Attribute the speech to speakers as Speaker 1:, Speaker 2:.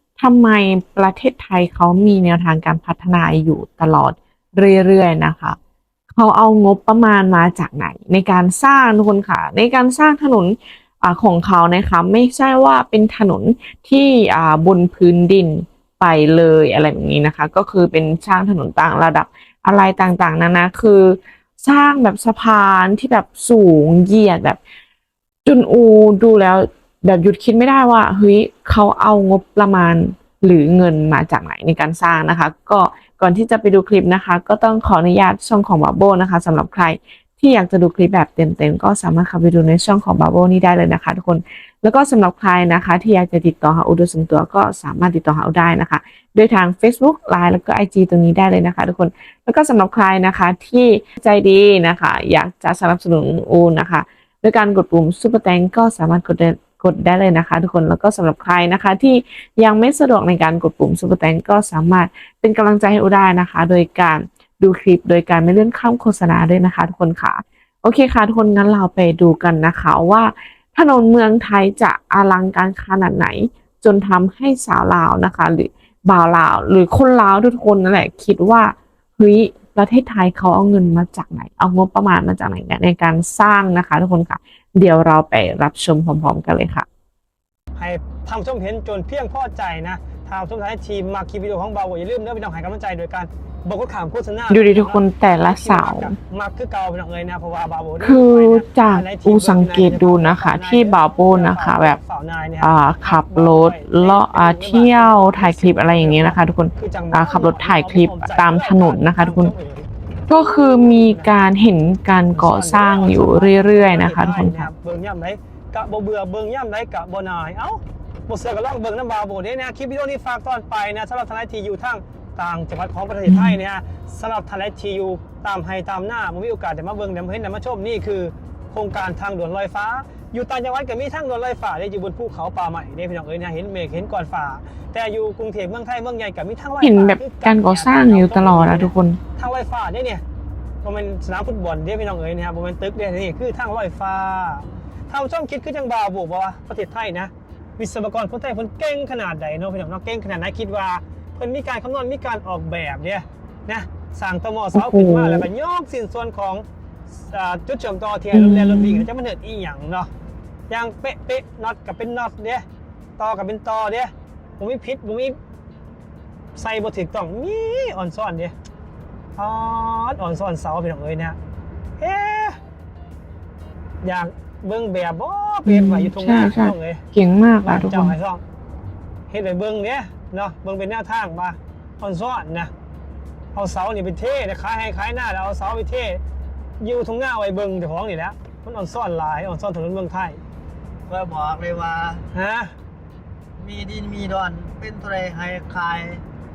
Speaker 1: ทำไมประเทศไทยเขามีแนวทางการพัฒนาอยู่ตลอดเรื่อยๆนะคะ เขาเอางบประมาณมาจากไหน ในการสร้างทุกคนค่ะ ในการสร้างถนนอของเขานะคะ ไม่ใช่ว่าเป็นถนนที่บนพื้นดิน ไปเลยอะไรแบบนี้นะคะ ก็คือเป็นสร้างถนนต่างระดับอะไรต่างๆนานาคือสร้างแบบสะพานที่แบบสูงเหยียดแบบจุนอูดูแล้ว แบบหยุดคิดไม่ได้ว่าเฮ้ยเขาเอางบประมาณหรือเงินมาจากไหนในการสร้างนะคะ ก็ก่อนที่จะไปดูคลิปนะคะ ก็ต้องขออนุญาตช่องของบาโบนะคะสำหรับใคร ที่อยากจะดูคลิปแบบเต็มๆ ก็สามารถเข้าไปดูในช่องของบาโบนี้ได้เลยนะคะทุกคน แล้วก็สำหรับใครนะคะ ที่อยากจะติดต่อหาอุดส่วนตัวก็สามารถติดต่อหาอุได้นะคะโดยทาง Facebook Line แล้วก็ IG ตรงนี้ได้เลยนะคะทุกคน แล้วก็สำหรับใครนะคะที่ใจดีนะคะ อยากจะสนับสนุนอูนะคะด้วยการกดปุ่มซุปเปอร์แตงก็สามารถกดกดได้เลยนะคะ ทุกคนแล้วก็สำหรับใครนะคะ ที่ยังไม่สะดวกในการกดปุ่มซุปเปอร์แตงก็สามารถเป็นกำลังใจให้อูได้นะคะ โดยการ ดูคลิปโดยการไม่เลื่อนข้ามโฆษณาด้วยนะคะทุกคนค่ะ โอเคค่ะทุกคนงั้นเราไปดูกันนะคะว่าถนนเมืองไทยจะอลังการขนาดไหน จนทำให้สาวลาวนะคะ หรือบ่าวลาว หรือคนลาวทุกคนนั่นแหละ คิดว่าเฮ้ยประเทศไทยเขาเอาเงินมาจากไหน เอางบประมาณมาจากไหนในการสร้างนะคะ ทุกคนค่ะ เดี๋ยวเราไปรับชมพร้อม ๆ กันเลยค่ะ
Speaker 2: ให้ทำชมเห็นจนเพียงพอใจนะทางชมทายทีมมาคลิปวิดีโอของเบาอย่าลืมเด้อพี่น้องให้กำลังใจโดยการ บอกกดขามโฆษณา
Speaker 1: ดูดิทุกคนแต่ละเสา
Speaker 2: มากคือเก่าพี่น้องเลยนะเพราะว่าบาโบได้
Speaker 1: คือ
Speaker 2: ไปนะ
Speaker 1: จากอูสังเกตดูนะคะ ที่บาโบนะคะ แบบ
Speaker 2: สาวนายเนี่ย
Speaker 1: อ่าขับรถเลาะอ่าเที่ยวถ่ายคลิปอะไรอย่างนี้นะคะ ทุกคน
Speaker 2: คือจัง
Speaker 1: อ่าขับรถถ่ายคลิปตามถนนนะคะ ทุกคนก็คือมีการเห็นการก่อสร้างอยู่เรื่อยๆนะคะทุกคนค่ะ
Speaker 2: เบิ่งย่ำไรกะบ่เบื่อเบิ่งย่ำไรกะบ่นายเอ้าบ่เสือก็ลองเบิ่งน้ำบาโบเนี่ยนะคลิปวิดีโอนี้ฝากตอนไปนะสำหรับทนายทีอยู่ทาง ต่างจังหวัดของประเทศไทยเนี่ยสำหรับทนายทีอยู่ตามให้ตามหน้าผมมีโอกาสได้มาเบิ่งได้มาเห็นได้มาชมนี่คือ โครงการทางด่วนลอยฟ้า อยู่ต่างจังหวัดก็มีทางด่วนลอยฟ้าได้อยู่บนภูเขาป่าใหม่เนี่ยพี่น้องเอ้ยนะเห็นเมฆเห็นก้อนฟ้า แต่อยู่กรุงเทพเมืองไทยเมืองใหญ่ก็มีทางลอยฟ้า
Speaker 1: เห็นแบบการก่อสร้างอยู่ตลอดอะทุกคน
Speaker 2: ทางลอยฟ้าเนี่ยเนี่ยบ่แมันสนามฟุตบอลเนี่ยพี่น้องเอ้ยนะครับบ่แมันตึกเนี่ยนี่คือทางลอยฟ้าถ้าผู้ชมคิดคือจังบาบอกว่าประเทศไทยนะ วิศวกรคนไทยเพิ่นเก่งขนาดใดเนาะพี่น้องเนาะเก่งขนาดไหนคิดว่าเพิ่นมีการคำนวณมีการออกแบบเนี่ยนะสร้างตะหมอเสาขึ้นมาแล้วก็ยกสิ้นส่วนของอ่าจุดเชื่อมต่อเทียนรถแล่นรถวิ่งจะมันเกิดอีหยังเนาะอย่างเป๊ะเป๊ะน็อตกับเป็นน็อตเนี่ยต่อกับเป็นต่อเนี่ยบ่มีพิษบ่มีใส่บ่ถูกต้องมีอ่อนซ่อนเด้อ่อนอ่อนซ่อนเสาพี่น้องเอ้ยเนี่ยเอ๊ะอยากเบิ่งแบบบ่เปรียบไว้อยู่ตรงหน้า
Speaker 1: ใช่
Speaker 2: พี่
Speaker 1: ใช่
Speaker 2: น้องเอ้ย
Speaker 1: เก่งมาก
Speaker 2: บ้า
Speaker 1: อะ
Speaker 2: น
Speaker 1: ทุกค
Speaker 2: เจ้านไอ้ซ่องเฮ็ดไปเบิ่งเนี้ย เนาะเบิ่งเป็นแนวทางมาออนซ้อนนะเอาเสานี่ไปเทนะขายให้ขายหน้าแล้วเอาเสาไปเทอยู่ตรงหน้าไว้เบิ่งเจ้าของนี่แหละมันออนซ้อนหลายออนซ้อนถนนเมืองไทย
Speaker 3: ก็บอกเลยว่า
Speaker 2: ฮะ
Speaker 3: มีดินมีดอนเป็นเทรให้คาย